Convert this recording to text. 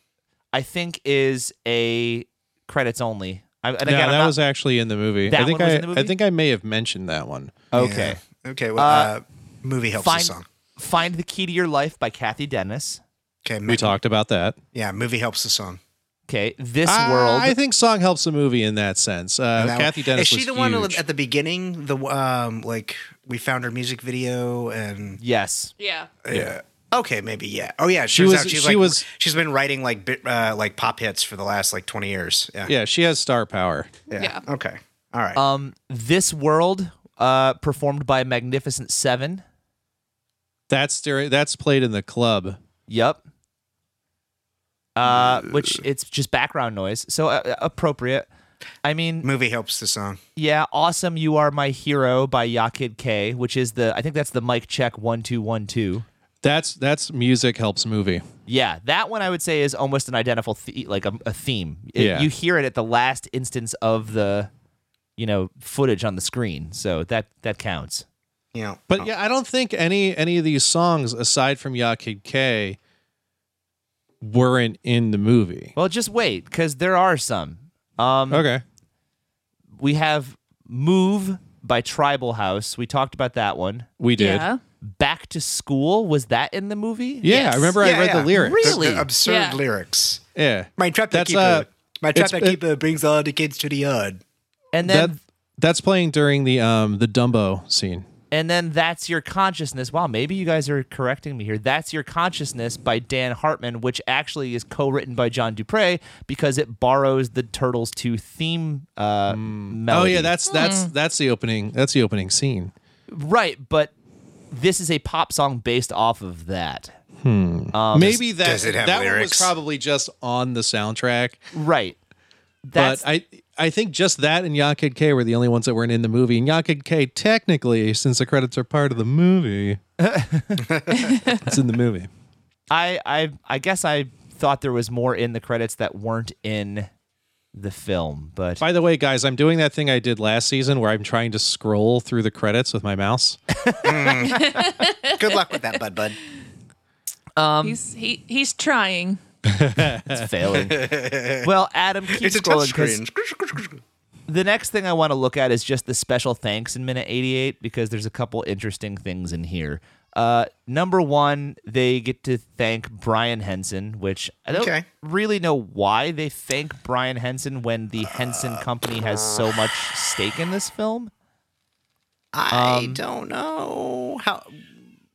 I think is a credits only. I, and No, again, I'm that not- was actually in the movie. That I think one was I, in the movie? I think I may have mentioned that one. okay. Yeah. Okay. Well, uh, movie helps the Find song. Find the Key to Your Life by Kathy Dennis. Okay. We talked about that. Yeah. Movie helps the song. Okay, this Ah, world. I think song helps the movie in that sense. Uh, That Kathy one. Dennis Is she was the one huge. at the beginning? The um, like we found her music video and yes. Yeah. yeah. Okay, maybe yeah. Oh yeah, She turns was- out she's she like was- she's been writing like bit, uh, like pop hits for the last like twenty years. Yeah. yeah, she has star power. Yeah. Yeah. Okay. All right. Um, this world, uh, performed by Magnificent Seven. That's during, that's played in the club. Yep. Uh, which it's just background noise, so uh, appropriate. I mean, Movie helps the song. yeah, awesome. You are my hero by Yakid K, which is the I think that's the mic check one two one two. That's that's music helps movie. Yeah, that one I would say is almost an identical the- like a, a theme. It- Yeah. you hear it at the last instance of the, you know, footage on the screen, so that that counts. You know. But yeah, I don't think any any of these songs aside from Ya Kid K weren't in the movie. Well, just wait, because there are some. Um, Okay. We have Move by Tribal House. We talked about that one. We did. Yeah, Yeah. Back to School, was that in the movie? Yes. I remember Yeah, I read yeah. the lyrics. Really? They're- they're absurd Yeah. lyrics. Yeah. My trap That's, keeper. uh, my trap it's- it- keeper brings all the kids to the yard. And then that that's playing during the um the Dumbo scene. and then That's Your Consciousness. Wow, maybe you guys are correcting me here. That's Your Consciousness by Dan Hartman, which actually is co-written by John Dupre because it borrows the Turtles 2 theme uh melody. Oh yeah, that's that's Hmm. that's the opening. That's the opening scene. right, but this is a pop song based off of that. Maybe that Um, does it have that lyrics? one was probably just on the soundtrack. Right. That's but I I think just that and Yakid K were the only ones that weren't in the movie. And Yakid K technically, since the credits are part of the movie, it's in the movie. I I I guess I thought there was more in the credits that weren't in the film, but By the way, guys, I'm doing that thing I did last season where I'm trying to scroll through the credits with my mouse. Good luck with that, bud. Bud. he's he he's trying. it's failing. well, Adam, keep It's a touch scrolling 'cause screen. the next thing I want to look at is just the special thanks in minute 88 because there's a couple interesting things in here. Uh, number one, they get to thank Brian Henson, which I don't Okay. really know why they thank Brian Henson when the Henson Company has so much stake in this film. I Um, don't know how.